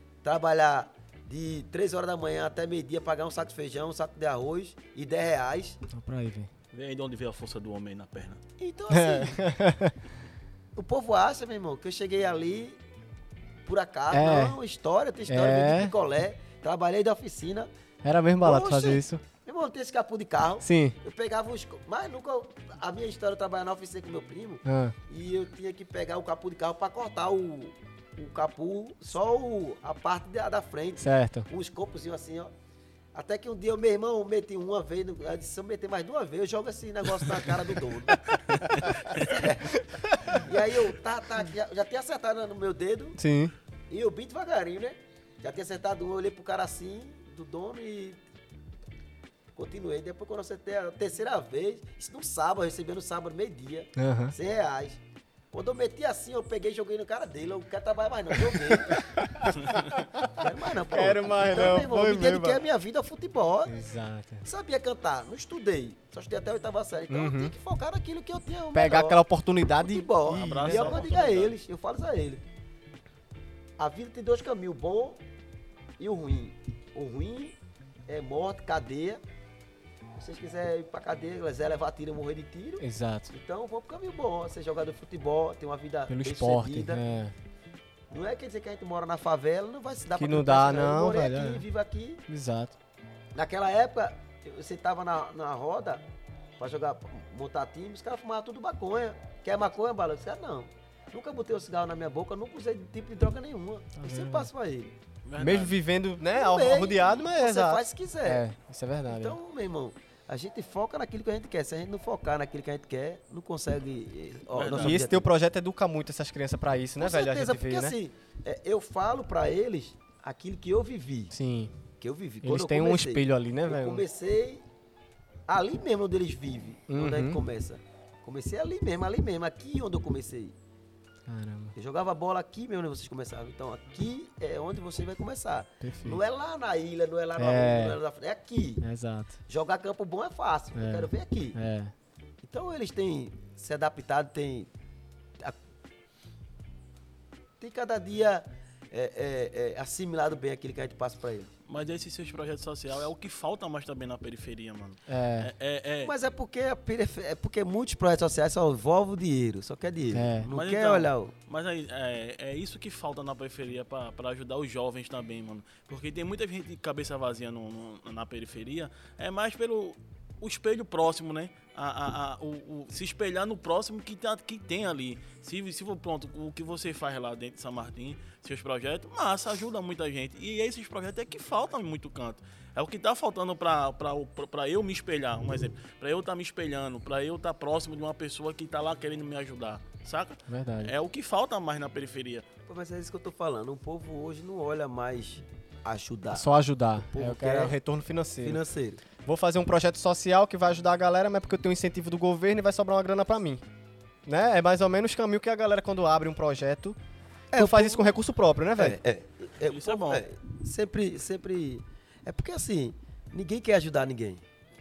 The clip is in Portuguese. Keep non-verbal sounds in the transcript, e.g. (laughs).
trabalhar de 3 horas da manhã até meio-dia, pagar um saco de feijão, um saco de arroz e 10 reais. Ó, pra aí, velho. Vê aí de onde veio a força do homem na perna. Então, assim, É. (laughs) o povo acha, meu irmão, que eu cheguei ali por acaso. É. Não, história, tem história, É. vendi picolé, trabalhei da oficina. Era mesmo barato Poxa. fazer isso. Meu irmão, tem esse capô de carro. Sim. Eu pegava os. co- Mas nunca. A minha história, eu trabalhava na oficina com meu primo. Ah, e eu tinha que pegar o capô de carro para cortar o, o capô, só o- a parte da, da frente, certo. uns copozinhos assim, ó. Até que um dia, meu irmão, eu meti uma vez, no- eu disse, se eu meter mais duas vezes, eu jogo esse negócio na cara do dono. (laughs) e aí eu tá, tá, já, já tinha acertado no meu dedo, Sim. e eu bem devagarinho, né? Já tinha acertado um, eu olhei pro cara assim, do dono, e continuei. Depois, quando eu acertei a terceira vez, isso no sábado, recebendo sábado, meio-dia. Aham. 100 reais. é Quando eu meti assim, eu peguei e joguei no cara dele. Eu não quero trabalhar mais não, joguei. não quero mais (laughs) não, pô. Quero mais então, não, meu irmão, foi me dediquei mesmo. a minha vida ao futebol. Exato. Sabia cantar, não estudei. Só estudei até a oitava série. Então eu Uhum. tinha que focar naquilo que eu tinha o Pegar melhor. aquela oportunidade e. futebol. e- Abraço. E é o que eu digo a Oportunidade. eles, eu falo isso a eles. A vida tem dois caminhos, o bom e o ruim. O ruim é morte, cadeia. Se vocês quiserem ir pra cadeia, quiser levar tiro, eu morrer de tiro. Exato. Então vou pro caminho bom, ser jogador de futebol, ter uma vida Pelo bem esporte. sucedida. É. Não é quer dizer que a gente mora na favela, não vai se dar Que pra não ter dá, um pensamento, não, Eu morei velho, aqui, é. vivo aqui. Exato. Naquela época, eu- você tava na, na roda pra jogar, pra montar time, os caras fumavam tudo maconha. Quer maconha, bala? Os caras não. Nunca botei um cigarro na minha boca, nunca usei de tipo de droga nenhuma. Tá eu sempre passo pra ele. Verdade. Mesmo vivendo, né, Tudo bem, rodeado, mas Você exato. faz se quiser. É, isso é verdade. né? então, meu irmão, a gente foca naquilo que a gente quer. Se a gente não focar naquilo que a gente quer, não consegue. eh, ó, Verdade. nosso E esse objetivo. teu projeto educa muito essas crianças pra isso, né, Com velho? certeza, a gente porque vê, né? assim, é, eu falo pra eles aquilo que eu vivi. Sim. Que eu vivi. Quando Eles eu têm um comecei, espelho ali, né, Eu velho? comecei ali mesmo onde eles vivem, onde a Uhum. gente começa. Comecei ali mesmo, ali mesmo, aqui onde eu comecei. Caramba, Eu jogava bola aqui mesmo, né, vocês começavam. Então aqui é onde você vai começar. perfeito. Não é lá na ilha, não é lá na É. rua, não é lá na frente, é aqui. Exato. Jogar campo bom é fácil, É. eu quero ver aqui. É. Então eles têm se adaptado, têm. a- tem cada dia é, é, é, assimilado bem aquilo que a gente passa pra ele. Mas esses seus projetos sociais é o que falta mais também na periferia, mano. É. É, é, é. Mas é porque, a perife- é porque muitos projetos sociais só envolvem o dinheiro, só quer dinheiro. É. Não Mas quer então- olhar o. Mas aí, é, é isso que falta na periferia pra pra ajudar os jovens também, mano. Porque tem muita gente de cabeça vazia no- no- na periferia. É mais pelo o espelho próximo, né? A, a- a- o, o- se espelhar no próximo que, tá, que tem ali. Se, se for pronto, o que você faz lá dentro de São Martin, seus projetos, massa, ajuda muita gente. E esses projetos é que faltam em muito canto. É o que tá faltando pra, pra, o- pra- pra eu me espelhar, um exemplo. Pra eu estar me espelhando, pra eu estar próximo de uma pessoa que tá lá querendo me ajudar, saca? Verdade. É o que falta mais na periferia. Pô, mas é isso que eu tô falando. O povo hoje não olha mais ajudar Só ajudar. povo É, eu quero quer o retorno financeiro. financeiro. Vou fazer um projeto social que vai ajudar a galera, mas é porque eu tenho incentivo do governo e vai sobrar uma grana pra mim. Né? É mais ou menos o caminho que a galera quando abre um projeto, É, tu o faz povo- isso com recurso próprio, né, velho? É, é, é, Isso é o povo- bom. sempre, sempre. É porque assim, ninguém quer ajudar ninguém.